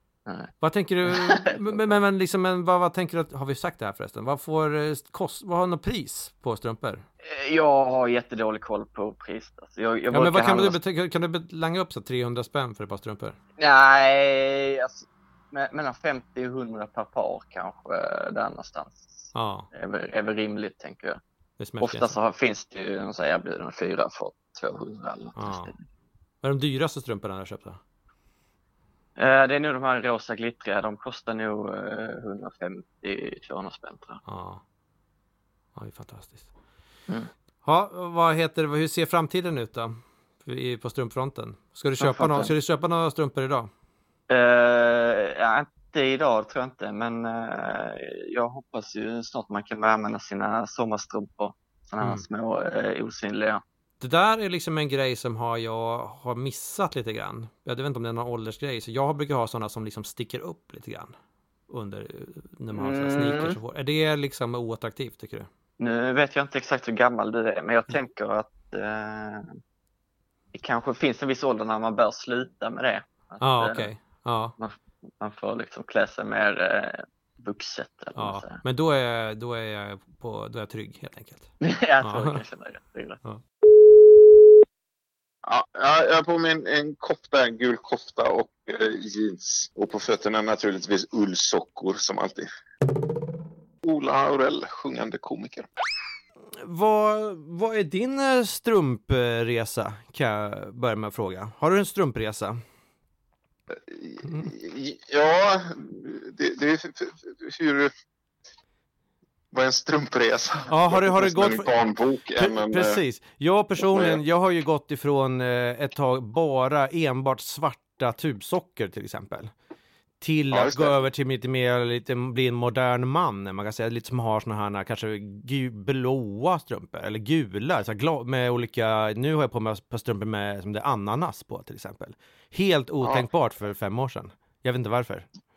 Nej. Vad tänker du, men, men, men, liksom, men vad, vad tänker du, att, har vi sagt det här förresten? Vad får eh, kost, vad har något pris på strumpor? Eh, Jag har jättedålig koll på priset. Alltså, jag, jag Ja, men brukar vad kan, du, handla- bete- kan du be- langa upp så här 300 spänn för ett par strumpor? Nej, alltså, me- mellan 50 och 100 per par kanske. eh, Där någonstans. Ja, Är väl, är väl rimligt, tänker jag. det smälter Ofta Oftast. så har- finns det ju en sån här erbjudande fyra för 200 eller något. Ja. Ja. Vad är de dyraste strumporna du har köpt då? Eh, Det är nog de här rosa glittriga. De kostar nog 150-200 spänn tror jag. Ja, ja det är fantastiskt. Mm. Ja, vad heter det, hur ser framtiden ut då? I- På strumpfronten? Ska du köpa, Strumpfronten. några, ska du köpa några strumpor idag? Eh, ja, inte idag tror jag inte, men eh, jag hoppas ju snart man kan börja använda sina sommarstrumpor. Sådana här Mm. små eh, osynliga. Det där är liksom en grej som har jag har missat lite grann. Jag vet inte om det är någon åldersgrej, så jag brukar ha sådana som liksom sticker upp lite grann. Under, när man har mm. Mm. sneakers och får. Är det liksom oattraktivt tycker du? Nu vet jag inte exakt hur gammal du är, men jag tänker att eh, det kanske finns en viss ålder när man bör sluta med det. Att, Ja, eh, okej. Ja, man får liksom klä sig mer eh, vuxet. Eller vad man ja. säger. Men då är, då är jag på, då är jag trygg helt enkelt. jag tror Ja. jag kan känna det. Det är det. Ja, jag jag har på mig en, en kofta, en gul kofta och eh, jeans. Och på fötterna naturligtvis ullsockor som alltid. Ola Aurell, sjungande komiker. Vad, vad är din eh, strumpresa? Kan jag börja med att fråga. Har du en strumpresa? Mm. Ja, det, det är f- f- f- hur... Vad är en strumpresa? Ja, har du- har du Nästan gått- en barnbok än en... Pre- eh, Precis. Jag personligen, jag har ju gått ifrån eh, ett tag bara enbart svarta tubsockor till exempel. Till Ja, att just gå det. över till lite mer, lite, bli en modern man. Man kan säga lite som har såna här kanske gu- blåa strumpor eller gula. Så här, gla- med olika, nu har jag på mig ett par strumpor med som det är ananas på till exempel. Helt otänkbart för fem år sedan. Jag vet inte varför.